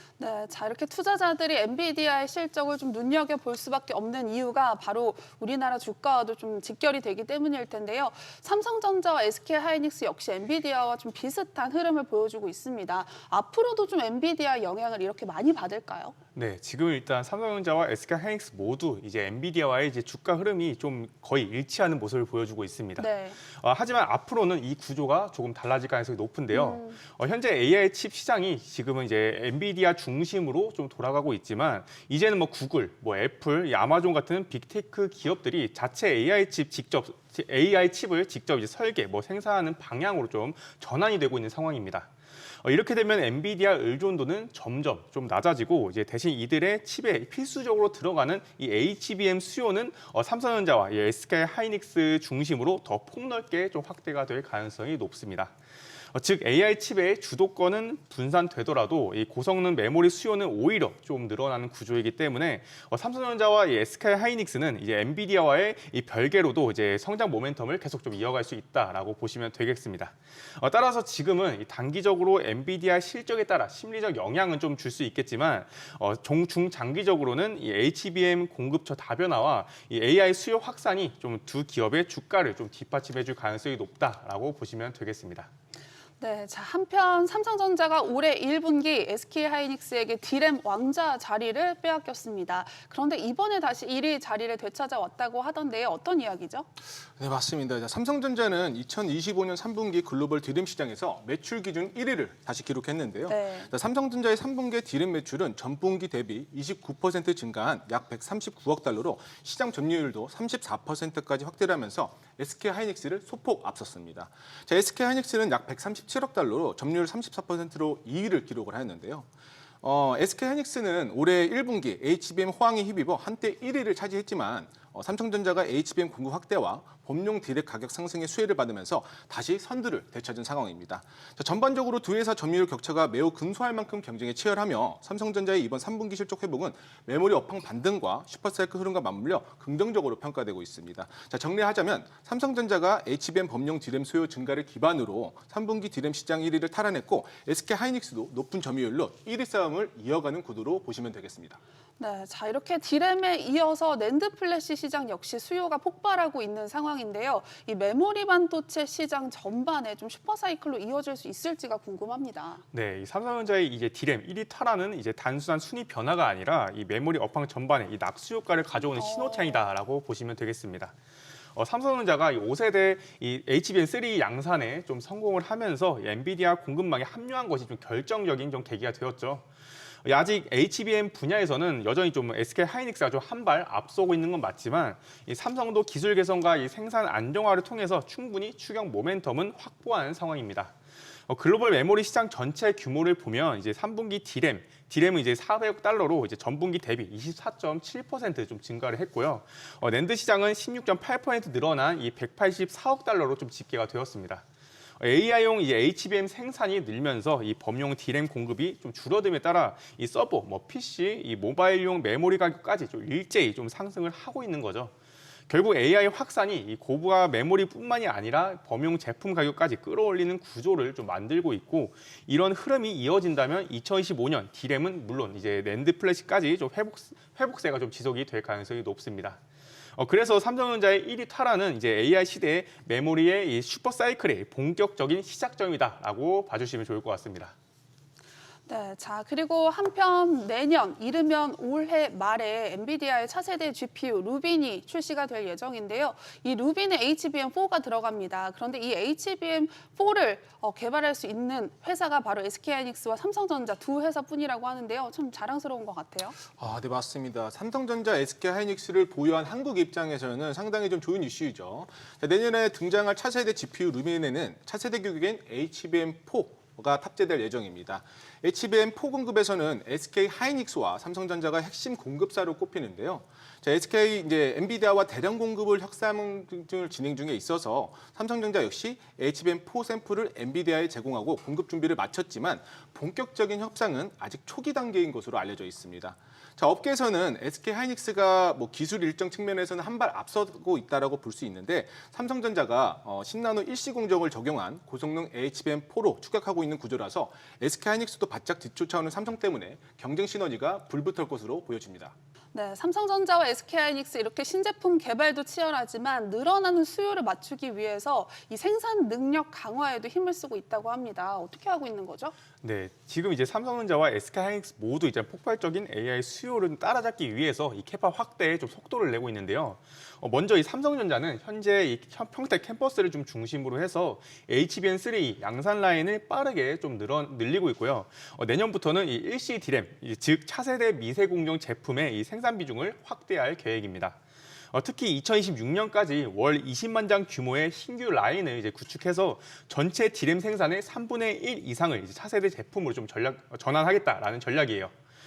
네, 자 이렇게 투자자들이 엔비디아의 실적을 좀 눈여겨 볼 수밖에 없는 이유가 바로 우리나라 주가와도 좀 직결이 되기 때문일 텐데요. 삼성전자와 SK 하이닉스 역시 엔비디아와 좀 비슷한 흐름을 보여주고 있습니다. 앞으로도 좀 엔비디아 영향을 이렇게 많이 받을까요? 네, 지금 일단 삼성전자와 SK 하이닉스 모두 이제 엔비디아와의 이제 주가 흐름이 좀 거의 일치하는 모습을 보여주고 있습니다. 네. 어, 하지만 앞으로는 이 구조가 조금 달라질 가능성이 높은데요. 음. 어, 현재 AI 칩 시장이 지금은 이제 엔비디아 중심으로 좀 돌아가고 있지만 이제는 뭐 구글, 뭐 애플, 이 아마존 같은 빅테크 기업들이 자체 AI 칩 직접 AI 칩을 직접 이제 설계, 뭐 생산하는 방향으로 좀 전환이 되고 있는 상황입니다. 어, 이렇게 되면 엔비디아 의존도는 점점 좀 낮아지고 이제 대신 이들의 칩에 필수적으로 들어가는 이 HBM 수요는 어, 삼성전자와 이 SK 하이닉스 중심으로 더 폭넓게 좀 확대가 될 가능성이 높습니다. 어, 즉 AI 칩의 주도권은 분산되더라도 이 고성능 메모리 수요는 오히려 좀 늘어나는 구조이기 때문에 어, 삼성전자와 이 SK 하이닉스는 이제 엔비디아와의 이 별개로도 이제 성장 모멘텀을 계속 좀 이어갈 수 있다라고 보시면 되겠습니다. 어, 따라서 지금은 이 단기적으로 엔비디아 실적에 따라 심리적 영향은 좀 줄 수 있겠지만 어, 종, 중 장기적으로는 이 HBM 공급처 다변화와 이 AI 수요 확산이 좀 두 기업의 주가를 좀 뒷받침해줄 가능성이 높다라고 보시면 되겠습니다. 네, 자 한편 삼성전자가 올해 1분기 SK 하이닉스에게 디램 왕자 자리를 빼앗겼습니다. 그런데 이번에 다시 1위 자리를 되찾아왔다고 하던데요. 어떤 이야기죠? 네, 맞습니다. 자, 삼성전자는 2025년 3분기 글로벌 디램 시장에서 매출 기준 1위를 다시 기록했는데요. 네. 자, 삼성전자의 3분기 디램 매출은 전분기 대비 29% 증가한 약 139억 달러로 시장 점유율도 34%까지 확대를 하면서 SK 하이닉스를 소폭 앞섰습니다. 자, SK 하이닉스는 약 137억 달러로 점유율 34%로 2위를 기록을 하였는데요. 어, SK 하이닉스는 올해 1분기 HBM 호황에 힘입어 한때 1위를 차지했지만 어, 삼성전자가 HBM 공급 확대와 범용 디렉 가격 상승의 수혜를 받으면서 다시 선두를 되찾은 상황입니다. 자, 전반적으로 두 회사 점유율 격차가 매우 근소할 만큼 경쟁에 치열하며 삼성전자의 이번 3분기 실적 회복은 메모리 업황 반등과 슈퍼사이클 흐름과 맞물려 긍정적으로 평가되고 있습니다. 자, 정리하자면 삼성전자가 HBM 범용 디램 수요 증가를 기반으로 3분기 디램 시장 1위를 탈환했고 SK 하이닉스도 높은 점유율로 1위 싸움을 이어가는 구도로 보시면 되겠습니다. 네, 자 이렇게 디램에 이어서 낸드 플래시 시장 역시 수요가 폭발하고 있는 상황인데요. 이 메모리 반도체 시장 전반에 좀 슈퍼사이클로 이어질 수 있을지가 궁금합니다. 네, 이 삼성전자의 이제 디램 1위 탈환은 이제 단순한 순위 변화가 아니라 이 메모리 업황 전반에 이 낙수 효과를 가져오는 신호탄이다라고 보시면 되겠습니다. 어, 삼성전자가 이 5세대 이 HBM3 양산에 좀 성공을 하면서 이 엔비디아 공급망에 합류한 것이 좀 결정적인 좀 계기가 되었죠. 이 아직 HBM 분야에서는 여전히 좀 SK 하이닉스가 좀 한 발 앞서고 있는 건 맞지만 이 삼성도 기술 개선과 이 생산 안정화를 통해서 충분히 추격 모멘텀은 확보한 상황입니다. 어, 글로벌 메모리 시장 전체 규모를 보면 이제 3분기 디램, 디램은 이제 400억 달러로 이제 전분기 대비 24.7%좀 증가를 했고요. 어, 낸드 시장은 16.8% 늘어난 이 184억 달러로 좀 집계가 되었습니다. 어, AI용 이제 HBM 생산이 늘면서 이 범용 디램 공급이 좀 줄어듦에 따라 이 서버, 뭐 PC, 이 모바일용 메모리 가격까지 좀 일제히 좀 상승을 하고 있는 거죠. 결국 AI 확산이 이 고부가 메모리뿐만이 아니라 범용 제품 가격까지 끌어올리는 구조를 좀 만들고 있고 이런 흐름이 이어진다면 2025년 디램은 물론 이제 낸드 플래시까지 좀 회복 회복세가 좀 지속이 될 가능성이 높습니다. 어, 그래서 삼성전자의 1위 탈환은 이제 AI 시대의 메모리의 이 슈퍼 사이클의 본격적인 시작점이다라고 봐주시면 좋을 것 같습니다. 네, 자 그리고 한편 내년 이르면 올해 말에 엔비디아의 차세대 GPU 루빈이 출시가 될 예정인데요. 이 루빈에 HBM4가 들어갑니다. 그런데 이 HBM4를 어, 개발할 수 있는 회사가 바로 SK하이닉스와 삼성전자 두 회사뿐이라고 하는데요. 참 자랑스러운 것 같아요. 아, 네 맞습니다. 삼성전자, SK 하이닉스를 보유한 한국 입장에서는 상당히 좀 좋은 이슈이죠. 자, 내년에 등장할 차세대 GPU 루민에는 차세대 규격인 HBM4 가 탑재될 예정입니다. HBM4 공급에서는 SK 하이닉스와 삼성전자가 핵심 공급사로 꼽히는데요. 자, SK 이제 엔비디아와 대량 공급을 협상 등을 진행 중에 있어서 삼성전자 역시 HBM4 샘플을 엔비디아에 제공하고 공급 준비를 마쳤지만 본격적인 협상은 아직 초기 단계인 것으로 알려져 있습니다. 자, 업계에서는 SK 하이닉스가 뭐 기술 일정 측면에서는 한 발 앞서고 있다라고 볼 수 있는데 삼성전자가 어, 신나노 일시 공정을 적용한 고성능 HBM4로 추격하고 있는 구조라서 SK 하이닉스도 바짝 뒤쫓아오는 삼성 때문에 경쟁 시너지가 불붙을 것으로 보여집니다. 네, 삼성전자와 SK하이닉스 이렇게 신제품 개발도 치열하지만 늘어나는 수요를 맞추기 위해서 이 생산 능력 강화에도 힘을 쓰고 있다고 합니다. 어떻게 하고 있는 거죠? 네, 지금 이제 삼성전자와 SK하이닉스 모두 이제 폭발적인 AI 수요를 따라잡기 위해서 이 캐파 확대에 좀 속도를 내고 있는데요. 어, 먼저 이 삼성전자는 현재 이 현- 평택 캠퍼스를 좀 중심으로 해서 HBM3 양산 라인을 빠르게 좀 늘어 늘리고 있고요. 어, 내년부터는 이 일시 디램, 이즉 차세대 미세 공정 제품의 이 생산 비중을 확대할 계획입니다. 어, 특히 2026년까지 월 20만 장 규모의 신규 라인을 이제 구축해서 전체 디램 생산의 3분의 1 이상을 이제 차세대 제품으로 좀 전략 어, 전환하겠다라는 전략이에요.